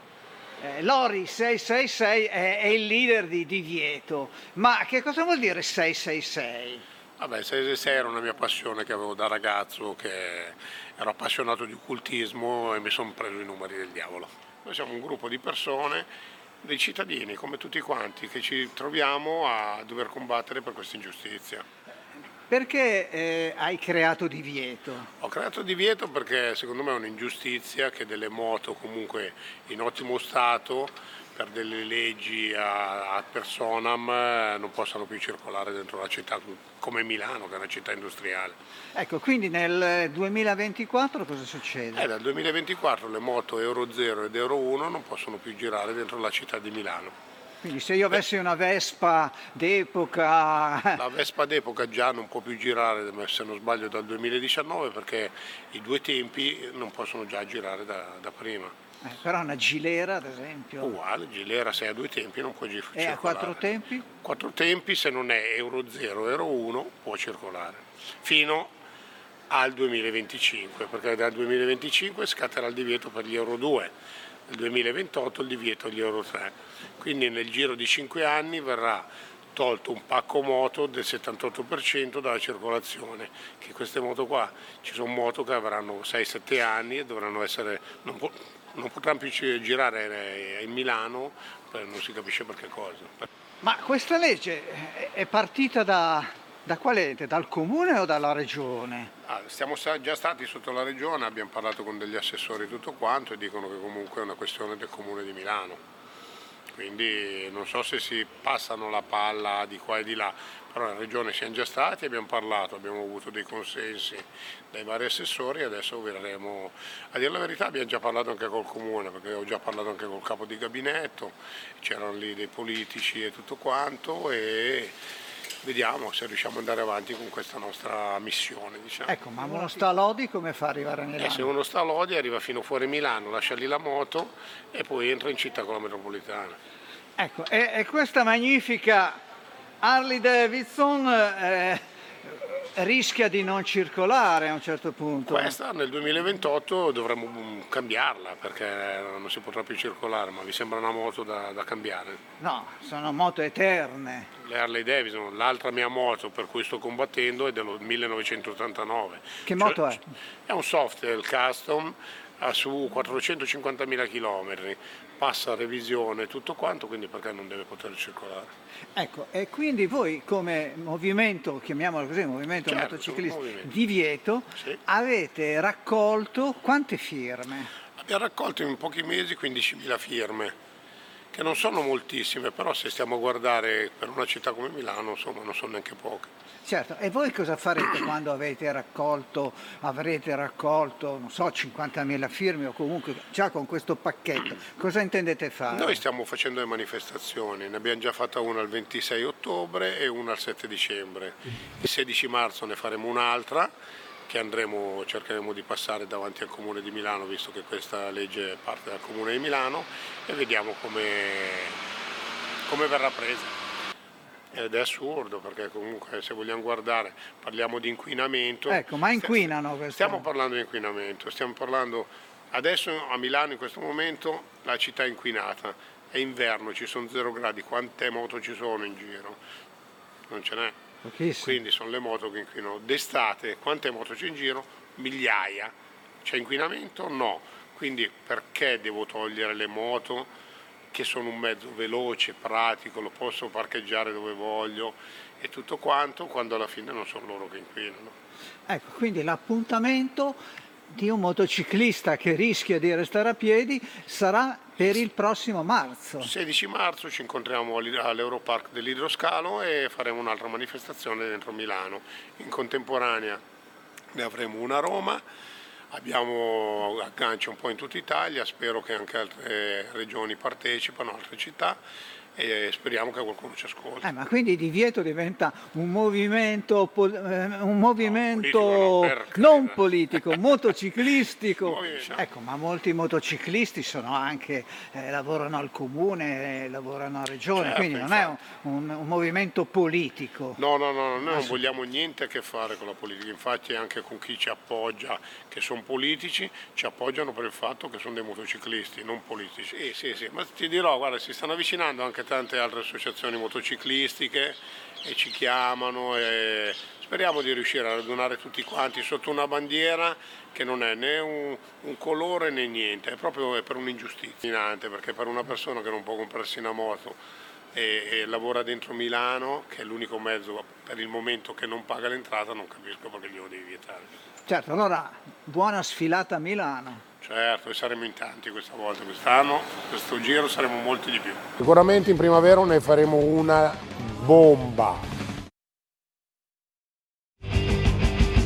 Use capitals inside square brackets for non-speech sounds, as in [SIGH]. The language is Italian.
eh, Lori 666 è, è il leader di Divieto, ma che cosa vuol dire 666? Vabbè, 666 era una mia passione che avevo da ragazzo, che ero appassionato di occultismo e mi sono preso i numeri del diavolo. Noi siamo un gruppo di persone, dei cittadini come tutti quanti, che ci troviamo a dover combattere per questa ingiustizia. Perché eh, hai creato divieto? Ho creato divieto perché secondo me è un'ingiustizia che delle moto comunque in ottimo stato per delle leggi a, a personam eh, non possano più circolare dentro la città come Milano, che è una città industriale. Ecco, quindi nel 2024 cosa succede? Eh, dal 2024 le moto Euro 0 ed Euro 1 non possono più girare dentro la città di Milano. Quindi se io avessi una Vespa d'epoca... La Vespa d'epoca già non può più girare, se non sbaglio, dal 2019 perché i due tempi non possono già girare da, da prima. Eh, però una Gilera, ad esempio. Uguale, Gilera se ha due tempi non può girare. E a quattro tempi? Quattro tempi se non è Euro 0, Euro 1 può circolare. Fino al 2025, perché dal 2025 scatterà il divieto per gli Euro 2, nel 2028 il divieto agli Euro 3. Quindi nel giro di 5 anni verrà tolto un pacco moto del 78% dalla circolazione, che queste moto qua, ci sono moto che avranno 6-7 anni e dovranno essere, non, non potranno più girare in Milano, non si capisce per che cosa. Ma questa legge è partita da, da quale ente? Dal comune o dalla regione? Ah, siamo già stati sotto la regione, abbiamo parlato con degli assessori e tutto quanto e dicono che comunque è una questione del comune di Milano. Quindi non so se si passano la palla di qua e di là, però in regione siamo già stati, abbiamo parlato, abbiamo avuto dei consensi dai vari assessori e adesso vedremo. A dire la verità abbiamo già parlato anche col comune, perché ho già parlato anche col capo di gabinetto, c'erano lì dei politici e tutto quanto e vediamo se riusciamo ad andare avanti con questa nostra missione. Diciamo. Ecco, ma uno sta a Lodi come fa ad arrivare a Milano? Eh, se uno sta a Lodi arriva fino fuori Milano, lascia lì la moto e poi entra in città con la metropolitana. Ecco, e, e questa magnifica Harley Davidson eh, rischia di non circolare a un certo punto. Questa nel 2028 dovremmo mm, cambiarla perché non si potrà più circolare, ma vi sembra una moto da, da cambiare? No, sono moto eterne. Le Harley Davidson, l'altra mia moto per cui sto combattendo è del 1989. Che moto cioè, è? È un Softail Custom su 450.000 km, passa revisione tutto quanto, quindi perché non deve poter circolare? Ecco, e quindi voi come movimento, chiamiamolo così, movimento certo, motociclista movimento. divieto, sì. avete raccolto quante firme? Abbiamo raccolto in pochi mesi 15.000 firme, che non sono moltissime, però se stiamo a guardare per una città come Milano, insomma, non sono neanche poche. Certo, e voi cosa farete [COUGHS] quando avete raccolto, avrete raccolto, non so, 50.000 firme o comunque già con questo pacchetto? Cosa intendete fare? Noi stiamo facendo le manifestazioni, ne abbiamo già fatta una il 26 ottobre e una il 7 dicembre. Il 16 marzo ne faremo un'altra che andremo, cercheremo di passare davanti al Comune di Milano, visto che questa legge parte dal Comune di Milano, e vediamo come, come verrà presa ed è assurdo perché comunque se vogliamo guardare parliamo di inquinamento. Ecco, ma inquinano questo? Stiamo parlando di inquinamento, stiamo parlando adesso a Milano in questo momento la città è inquinata, è inverno, ci sono zero gradi, quante moto ci sono in giro? Non ce n'è. Pochissimo. Quindi sono le moto che inquinano. D'estate quante moto c'è in giro? Migliaia. C'è inquinamento? No. Quindi perché devo togliere le moto? Che sono un mezzo veloce, pratico, lo posso parcheggiare dove voglio e tutto quanto, quando alla fine non sono loro che inquinano. Ecco, quindi l'appuntamento di un motociclista che rischia di restare a piedi sarà per il prossimo marzo. 16 marzo ci incontriamo all'Europark dell'Idroscalo e faremo un'altra manifestazione dentro Milano. In contemporanea ne avremo una a Roma Abbiamo agganci un po' in tutta Italia, spero che anche altre regioni partecipano, altre città e speriamo che qualcuno ci ascolti. Eh, ma quindi divieto diventa un movimento, pol- eh, un movimento no, politico, non politico, [LAUGHS] motociclistico. Ecco, ma molti motociclisti sono anche, eh, lavorano al comune, lavorano a regione, Certo, quindi non è un, un- un movimento politico. No, no, no, noi non vogliamo niente a che fare con la politica, infatti anche con chi ci appoggia, che sono politici, ci appoggiano per il fatto che sono dei motociclisti, non politici. Sì, sì, sì, ma ti dirò, guarda, si stanno avvicinando anche tante altre associazioni motociclistiche e ci chiamano e speriamo di riuscire a radunare tutti quanti sotto una bandiera che non è né un, un colore né niente, è proprio per un'ingiustizia, perché per una persona che non può comprarsi una moto e, e, lavora dentro Milano, che è l'unico mezzo per il momento che non paga l'entrata, non capisco perché glielo devi vietare. Certo, allora buona sfilata a Milano. Certo, e saremo in tanti questa volta, quest'anno, questo giro saremo molti di più. Sicuramente in primavera ne faremo una bomba.